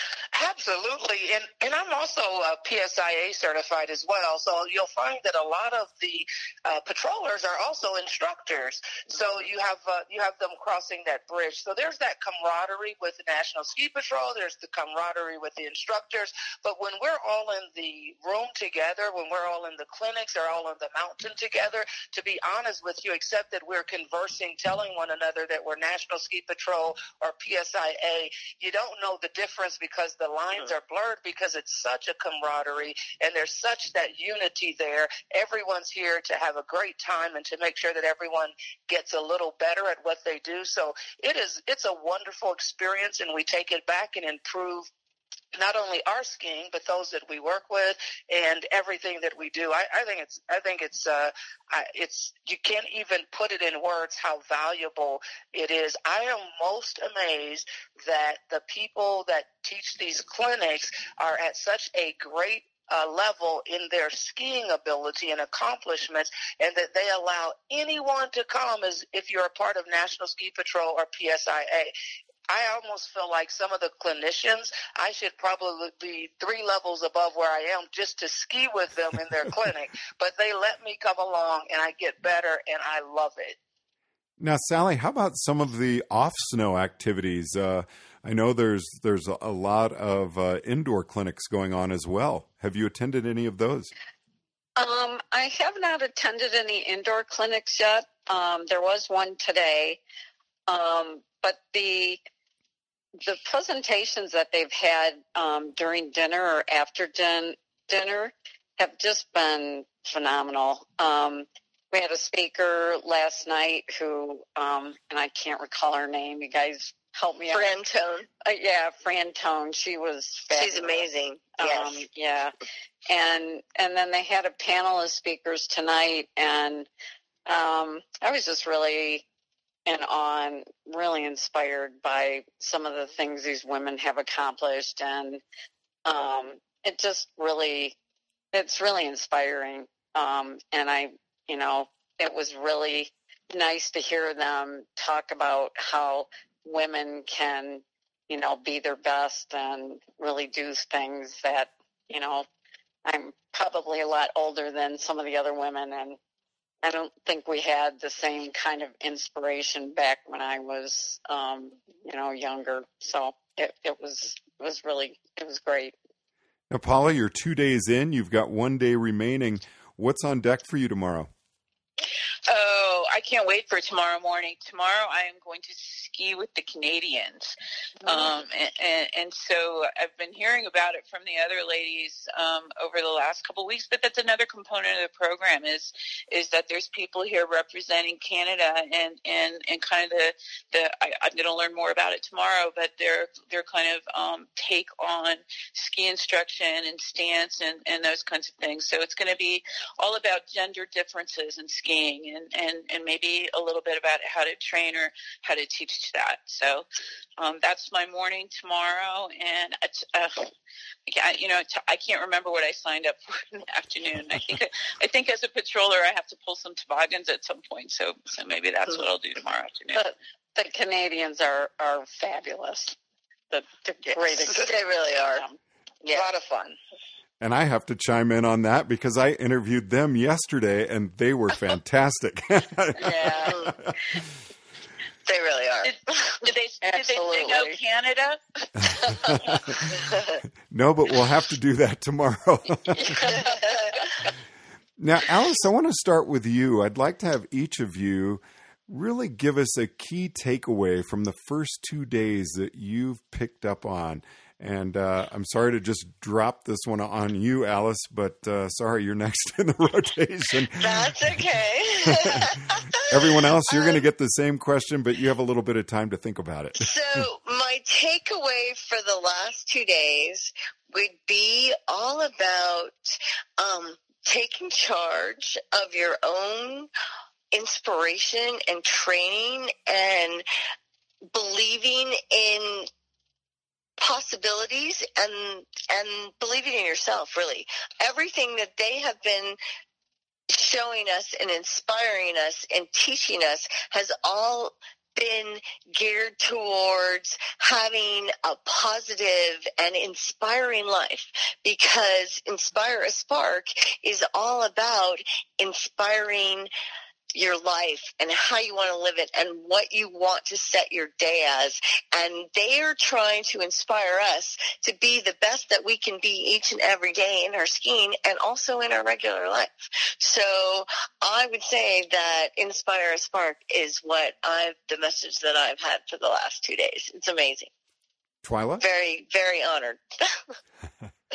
Absolutely, and and I'm also uh, PSIA certified as well. So you'll find that a lot of the uh, patrollers are also instructors. So you have uh, you have them crossing that bridge. So there's that camaraderie with the National Ski Patrol. There's the camaraderie with the instructors. But when we're all in the room together, when we're all in the clinics or all on the mountain together, to be honest with you, except that we're conversing, telling one another that we're National Ski Patrol or PSIA, you don't know the difference because the lines are blurred because it's such a camaraderie and there's such that unity there. Everyone's here to have a great time and to make sure that everyone gets a little better at what they do. So it is, it's a wonderful experience and we take it back and improve not only our skiing but those that we work with and everything that we do. I, I think it's I think it's uh, I, it's you can't even put it in words how valuable it is. I am most amazed that the people that teach these clinics are at such a great uh, level in their skiing ability and accomplishments, and that they allow anyone to come as if you're a part of National Ski Patrol or PSIA. I almost feel like some of the clinicians, I should probably be three levels above where I am just to ski with them in their clinic. But they let me come along and I get better and I love it. Now, Sally, how about some of the off snow activities? Uh, I know there's there's a lot of uh, indoor clinics going on as well. Have you attended any of those? Um, I have not attended any indoor clinics yet, Um, there was one today, um, but the the presentations that they've had um, during dinner or after din- dinner have just been phenomenal. Um, we had a speaker last night who, um, and I can't recall her name. You guys help me Fran Tone. Uh, yeah, Fran Tone. She was. Fabulous. She's amazing. Yes. Um, yeah, and and then they had a panel of speakers tonight, and um, I was just really and really inspired by some of the things these women have accomplished, and um, it just really, it's really inspiring. Um, and I, you know, it was really nice to hear them talk about how women can, you know, be their best and really do things that, you know, I'm probably a lot older than some of the other women and I don't think we had the same kind of inspiration back when I was, um, you know, younger. So it, it was it was really it was great. Now, Paula, you're two days in. You've got one day remaining. What's on deck for you tomorrow? Oh, I can't wait for tomorrow morning. Tomorrow I am going to ski with the Canadians. Um, and, and, and, so I've been hearing about it from the other ladies um, over the last couple of weeks, but that's another component of the program is is that there's people here representing Canada and, and, and kind of the, the I, am going to learn more about it tomorrow, but their their kind of um, take on ski instruction and stance and, and those kinds of things. So it's going to be all about gender differences in skiing and, and, and maybe a little bit about how to train or how to teach that. So um, that's my morning tomorrow, and it's, uh, you know, I can't remember what I signed up for in the afternoon. I think I think as a patroller, I have to pull some toboggans at some point. So so maybe that's what I'll do tomorrow afternoon. But the Canadians are are fabulous. The, the yes, great, they really are. Yeah. A lot of fun. And I have to chime in on that because I interviewed them yesterday and they were fantastic. yeah. They really are. Did, did they, did they say no Canada? no, but we'll have to do that tomorrow. now, Alice, I want to start with you. I'd like to have each of you really give us a key takeaway from the first two days that you've picked up on. And uh, I'm sorry to just drop this one on you, Alice, but uh, sorry, you're next in the rotation. That's okay. Everyone else, you're um, going to get the same question, but you have a little bit of time to think about it. so, my takeaway for the last two days would be all about um, taking charge of your own inspiration and training and believing in possibilities and and believing in yourself really. Everything that they have been showing us and inspiring us and teaching us has all been geared towards having a positive and inspiring life because inspire a spark is all about inspiring your life and how you want to live it and what you want to set your day as. And they are trying to inspire us to be the best that we can be each and every day in our skiing and also in our regular life. So I would say that Inspire a Spark is what I've, the message that I've had for the last two days. It's amazing. Twyla? Very, very honored.